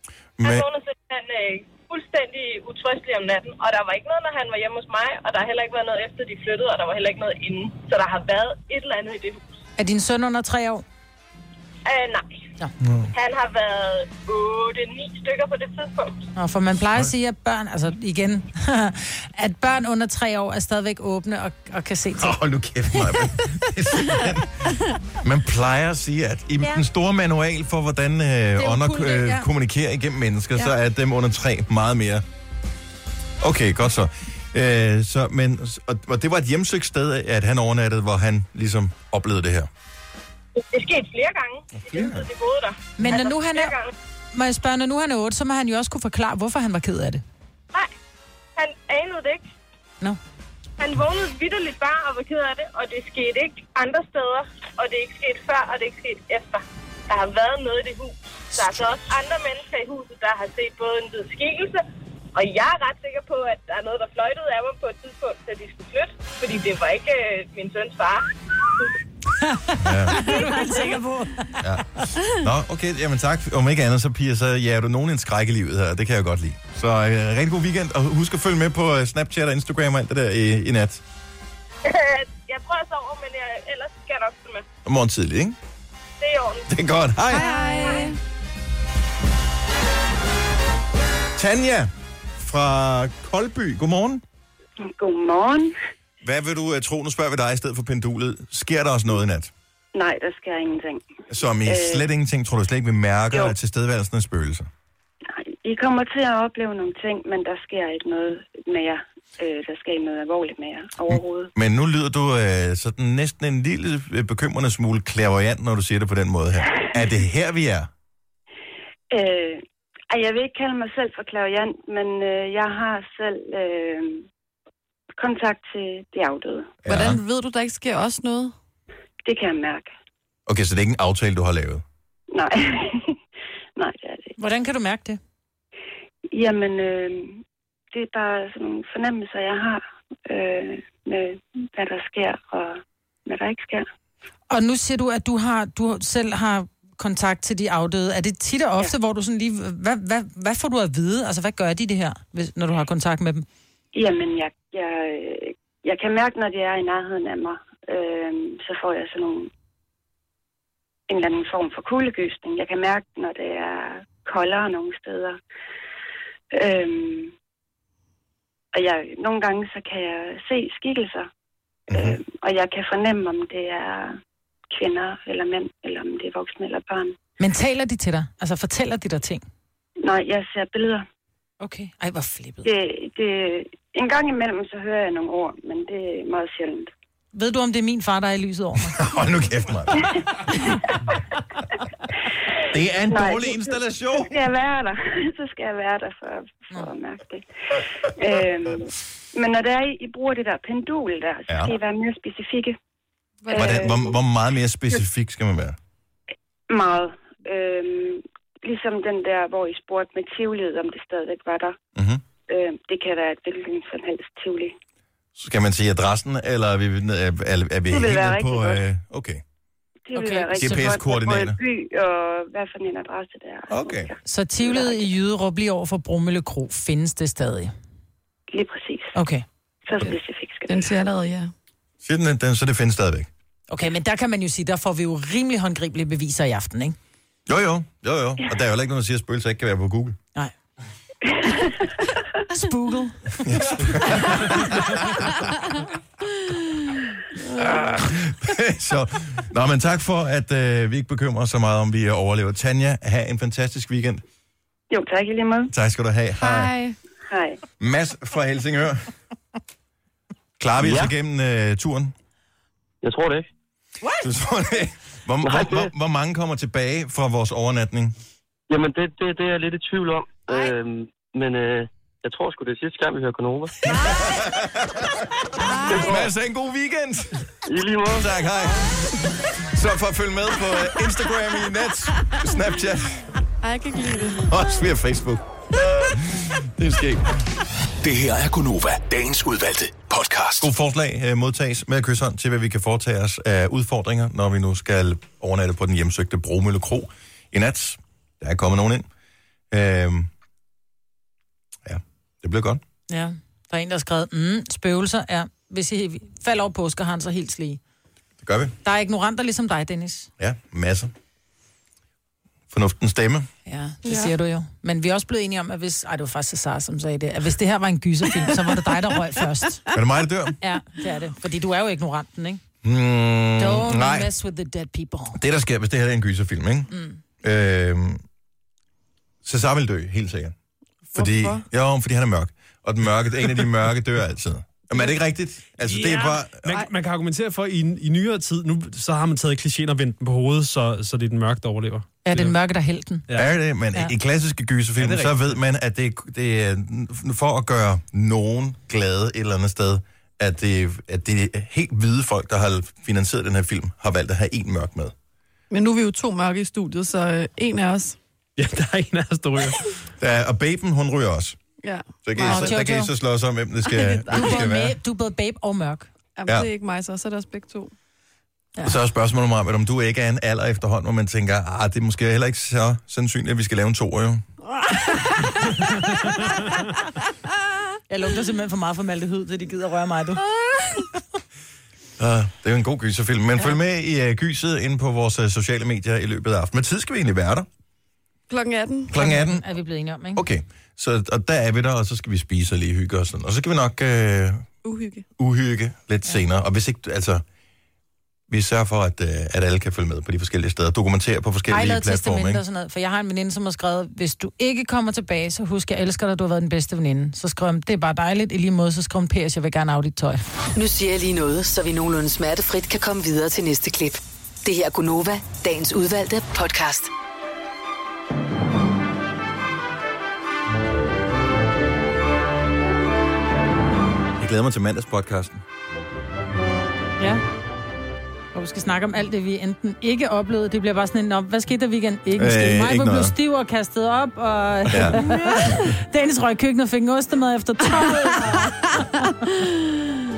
Han Men, vågnede simpelthen øh, fuldstændig utrøstelig om natten, og der var ikke noget, når han var hjemme hos mig, og der har heller ikke været noget efter, de flyttede, og der var heller ikke noget inden. Så der har været et eller andet i det hus. Er din søn under tre år? Øh, nej. Han har været 8-9 stykker på det tidspunkt. Nå, for man plejer at sige, at børn, altså igen, at børn under tre år er stadigvæk åbne og, og kan se til. Åh, oh, nu kæft mig. man plejer at sige, at i Ja. ja. den store manual for, hvordan øh, jo ånder cool, øh, ja. kommunikerer igennem mennesker, Ja. ja. så er dem under tre meget mere. Okay, godt så. Øh, så men, og, og det var et hjemsøgt sted, at han overnattede, hvor han ligesom oplevede det her. Det er sket flere gange, i den tid, de boede der. Altså, Men når nu han flere er- gange. Må jeg spørge, når nu han er otte, så må han jo også kunne forklare, hvorfor han var ked af det. Nej, han anede det ikke. Nå. Han vågnede vidderligt bare og var ked af det, og det skete ikke andre steder, og det er ikke sket før, og det er ikke sket efter. Der har været noget i det hus. Der er så også andre mennesker i huset, der har set både en hvid skikkelse, og jeg er ret sikker på, at der er noget, der fløjtede af mig på et tidspunkt, da de skulle flytte, fordi det var ikke øh, min søns far. Ja. det er jeg ret sikker på. Ja. Nå, okay, jamen tak. Om ikke andet, så Pia, så jager du nogen en skræk i livet her. Det kan jeg godt lide. Så øh, rigtig god weekend, og husk at følge med på øh, Snapchat og Instagram og alt det der i, i nat. jeg prøver at sove, men jeg, ellers skal jeg nok følge med. Og morgen tidlig, ikke? Det er i orden. Det er godt. Hej. Hej. Tanja fra Koldby, godmorgen. Godmorgen. Hvad vil du øh, tro? Nu spørger vi dig i stedet for pendulet. Sker der også noget i nat? Nej, der sker ingenting. Som i Øh. slet ingenting, tror du slet ikke, vi mærker jo. tilstedeværelsen af spøgelser. I kommer til at opleve nogle ting, men der sker ikke noget med jer. Øh, der sker ikke noget alvorligt med jer overhovedet. Men nu lyder du øh, sådan næsten en lille øh, bekymrende smule klavoyant, når du siger det på den måde her. Er det her, vi er? Øh, ej, jeg vil ikke kalde mig selv for klaviant, men øh, jeg har selv øh, kontakt til de afdøde. Hvordan ved du, der ikke sker også noget? Det kan jeg mærke. Okay, så det er ikke en aftale, du har lavet. Nej. Nej, det er det ikke. Hvordan kan du mærke det? Jamen, øh, det er bare sådan nogle fornemmelser, jeg har øh, med, hvad der sker og hvad der ikke sker. Og nu siger du, at du, har, du selv har kontakt til de afdøde. Er det tit og ofte, ja. hvor du sådan lige... Hvad, hvad, hvad får du at vide? Altså, hvad gør de det her, hvis, når du har kontakt med dem? Jamen, jeg, jeg, øh, jeg kan mærke, når de er i nærheden af mig, øh, så får jeg sådan nogle, en eller anden form for kuldegysning. Jeg kan mærke, når det er koldere nogle steder. Øh, og jeg, nogle gange, så kan jeg se skikkelser, øhm, Mm-hmm. og jeg kan fornemme, om det er kvinder eller mænd, eller om det er voksne eller børn. Men taler de til dig? Altså, fortæller de dig ting? Nej, jeg ser billeder. Okay. Ej, hvor flippet. Det, det, en gang imellem, så hører jeg nogle ord, men det er meget sjældent. Ved du, om det er min far, der er i lyset over mig? Hold nu kæft, mand. Det er en Nej, dårlig så- installation. Så skal jeg være der. Så skal jeg være der for, for at mærke det. øhm, men når det er, I- I bruger det der pendul der, så Ja. skal I være mere specifikke. Øh, Hvordan, hvor, hvor meget mere specifik skal man være? Meget. Øhm, ligesom den der, hvor I spurgte med tivoliet, om det stadigvæk var der. Mhm. Øhm, det kan være et hvilken som helst tivoli. Skal man sige adressen, eller er vi, er, er, er vi Det vil helt være nede rigtig på... godt. Øh, okay. Det vil Okay, være rigtig godt. GPS-koordinater. Hvor by, og hvad for en adresse det er. Okay. Så Tivlet i Jyderup lige over for Brummølle Kro, findes det stadig? Lige præcis. Okay. Så specifikt skal Den siger allerede, ja. Siger den, at den, så det findes stadigvæk? Okay, men der kan man jo sige, der får vi jo rimelig håndgribelige beviser i aften, ikke? Jo, jo. jo, jo. Og der er jo heller ikke nogen, der siger, at spøgelser ikke kan være på Google. Nej. Spoogle. så, nå, men tak for, at øh, vi ikke bekymrer os så meget om, vi øh, overlever. Tanja, have en fantastisk weekend. Jo, tak i lige måde. Tak skal du have. Hej. Hej. Mads fra Helsingør. Klarer vi ja. os igennem øh, turen? Jeg tror det ikke. What? Du tror det ikke? Hvor, Nej, hvor, hvor, hvor mange kommer tilbage fra vores overnatning? Jamen, det, det, det er jeg lidt i tvivl om. Øhm, men øh, jeg tror sgu, det er sidste gang, vi hører Konova. Mads, have en god weekend. I lige måde. Tak, hej. Så for at følge med på øh, Instagram i net, Snapchat, Ej, jeg kan ikke lide det. også via Facebook. Det er skægt. Det her er Gunova, dagens udvalgte podcast. God forslag øh, modtages med kysshånd til, hvad vi kan foretage os af udfordringer, når vi nu skal overnatte på den hjemsøgte Bromølle Kro i nat. Der er kommet nogen ind. Øhm, ja, det bliver godt. Ja, der er en, der har skrevet, mm, spøgelser er, hvis I falder over påske, har han så helt slige. Det gør vi. Der er ignoranter ligesom dig, Dennis. Ja, masser. Fornuftens stemme. Ja, det ja. siger du jo. Men vi er også blevet enige om, at hvis... Ej, det var faktisk Cesar, som sagde det. At hvis det her var en gyserfilm, så var det dig, der røg først. Er det mig, der dør? Ja, det er det. Fordi du er jo ignoranten, ikke? Mm, Don't nej. mess with the dead people. Det, der sker, hvis det her er en gyserfilm, ikke? Mm. Øhm, Cesar vil dø, helt sikkert. Fordi, Hvorfor? Jo, fordi han er mørk. Og den mørke, en af de mørke dør altid. Jamen, er det ikke rigtigt? Altså, det er bare... man, man kan argumentere for, at i, i nyere tid, nu så har man taget klichéen og vendt den på hovedet, så, så det er den mørke, der overlever. Ja, den mørke, der hældte den. Ja. Er det, men ja. i klassiske gyserfilm, Ja, ja, det er så rigtigt. ved man, at det, det er n- for at gøre nogen glade et eller andet sted, at det, at det er helt hvide folk, der har finansieret den her film, har valgt at have en mørk med. Men nu er vi jo to mørke i studiet, så øh, en af os. Ja, der er en af os, der ryger. Der er, og Baben, hun ryger også. Ja. Så kan, Nå, I, så, der kan I Jojo. så slås om, hvem det skal, Du hvem det er, både skal være. med, du er både babe og mørk. Jamen, Ja. ja. det er ikke mig så, så er det også begge to. Og så er spørgsmålet mig, om du ikke er en alder efterhånden, hvor man tænker, ah, det er måske heller ikke så sandsynligt, at vi skal lave en toer, jo. Jeg lugter simpelthen for meget for maltehyd, så de gider røre mig, du. Uh, det er jo en god gyserfilm. Men ja. følg med i uh, gyset inde på vores uh, sociale medier i løbet af aftenen. Men tid skal vi egentlig være der. Klokken 18. Klokken 18. Er vi blevet enige Mm. om, ikke? Okay, så og der er vi der, og så skal vi spise og lige hygge og sådan. Og så skal vi nok øh, Uhygge. uhygge lidt ja. senere. Og hvis ikke, altså, vi sørger for, at, øh, at alle kan følge med på de forskellige steder. Dokumentere på Ej, forskellige lavet platforme, testament ikke? og sådan noget. For jeg har en veninde, som har skrevet, hvis du ikke kommer tilbage, så husk, jeg elsker dig, du har været den bedste veninde. Så skrev hun, det er bare dejligt. I lige måde, så skrev hun, PS, jeg vil gerne af dit tøj. Nu siger jeg lige noget, så vi nogenlunde smertefrit kan komme videre til næste klip. Det her er Gunova, dagens udvalgte podcast. Jeg glæder mig til mandagspodcasten. Ja. Og vi skal snakke om alt det, vi enten ikke oplevede. Det bliver bare sådan en, "Nå, hvad skete der i weekend? Ikke Øh, øh, skete. Mig ikke blev noget." stiv og kastet op, og Ja. ja. Dennis røg i køkkenet og fik en ostemad efter tøjet.